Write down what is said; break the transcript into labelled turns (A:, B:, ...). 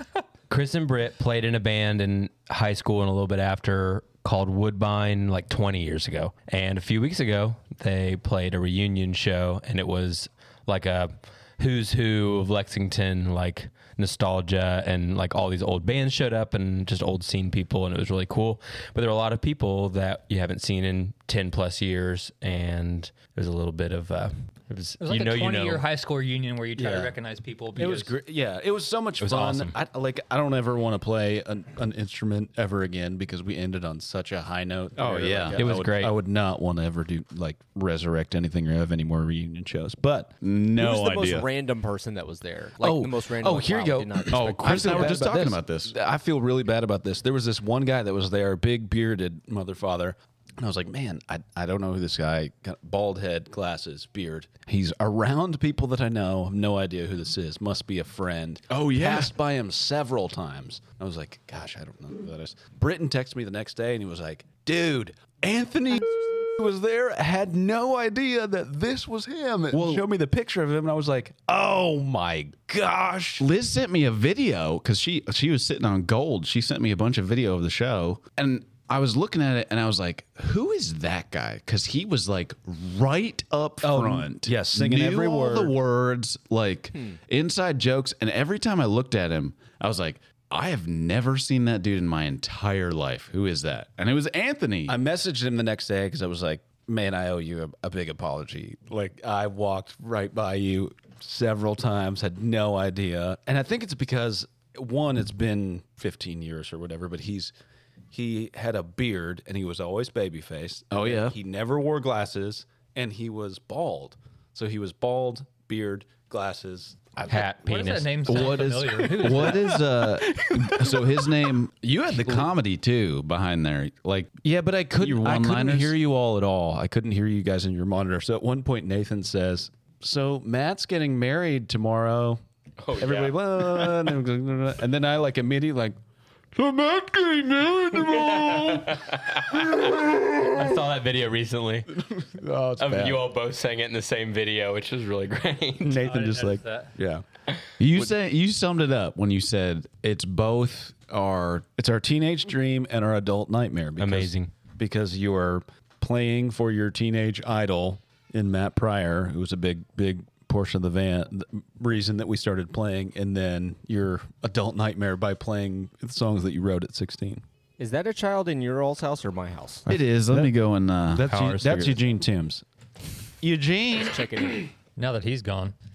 A: Chris and Britt played in a band in high school and a little bit after called Woodbine like 20 years ago. And a few weeks ago, they played a reunion show and it was like a who's who of Lexington, like nostalgia and like all these old bands showed up and just old scene people, and it was really cool. But there were a lot of people that you haven't seen in ten plus years, and there's a little bit of uh, it was,
B: It was like
A: you know
B: a
A: you know
B: year high school reunion where you try
C: Yeah.
B: to recognize people.
C: It
B: Because
C: was great. Yeah, it was so much
A: was
C: fun.
A: awesome.
C: I, like I don't ever want to play an, an instrument ever again because we ended on such a high note.
D: Oh,
C: Like,
D: yeah.
C: I-
D: It
C: I
A: was
C: would-
A: great.
C: I would not want to ever do like resurrect anything or have any more reunion shows. But
D: No
E: Who's the
D: idea.
E: most random person that was there? Like the most random.
C: Oh,
E: like,
C: here
E: wow,
C: you go.
E: did not
D: Oh,
E: expect-
D: Chris
C: I
D: and I
C: feel
D: were
C: bad
D: just talking about this.
C: I feel really bad about this. There was this one guy that was there, big bearded motherfather. And I was like, man, I, I don't know who this guy, got bald head, glasses, beard. He's around people that I know, have no idea who this is. Must be a friend.
D: Oh, yeah.
C: Passed by him several times. I was like, gosh, I don't know who that is. Britton texted me the next day and he was like, dude, Anthony was there, had no idea that this was him. And showed me the picture of him and I was like, oh my gosh.
D: Liz sent me a video because she she was sitting on gold. She sent me a bunch of video of the show, and I was looking at it, and I was like, "Who is that guy?" Because he was like right up
C: Oh,
D: front,
C: yes, singing
D: knew
C: every
D: all the
C: word. Hmm.
D: words, like inside jokes. And every time I looked at him, I was like, "I have never seen that dude in my entire life. Who is that?" And it was Anthony.
C: I messaged him the next day because I was like, man, I owe you a, a big apology. Like, I walked right by you several times, had no idea. And I think it's because, one, it's been 15 years or whatever, but he's. He had a beard and he was always baby faced. Oh,
D: yeah.
C: He never wore glasses and he was bald. So he was bald, beard, glasses. I-
A: hat
B: What does
A: penis.
B: that name sound
D: what is
B: familiar? Who is
D: what is uh so his name you had the comedy too behind there like
C: Yeah, but I
D: Your
C: couldn't. I couldn't
D: one-liners?
C: hear you all at all. I couldn't hear you guys in your monitor. So at one point, Nathan says, "So Matt's getting married tomorrow." Oh, Everybody, blah, blah, blah, blah, blah, blah. and then I like immediately like, "So Matt's getting married tomorrow."
A: I saw that video recently
C: oh, it's
A: of
C: bad.
A: you all both saying it in the same video, which was really great.
C: Nathan
B: notice
C: just like,
B: that.
C: yeah.
D: You said you summed it up when you said it's both are
C: It's our teenage dream and our adult nightmare. Because,
A: Amazing.
C: Because you are playing for your teenage idol in Matt Pryor, who was a big, big portion of the van the reason that we started playing, and then your adult nightmare by playing the songs that you wrote at 16.
E: Is that a child in your all's house or my house?
D: it is. Let me go and uh,
C: That's,
A: Power
C: Eu- that's
A: cigarettes.
C: Eugene Timms.
D: Eugene.
E: Check it. in.
B: Now that he's gone,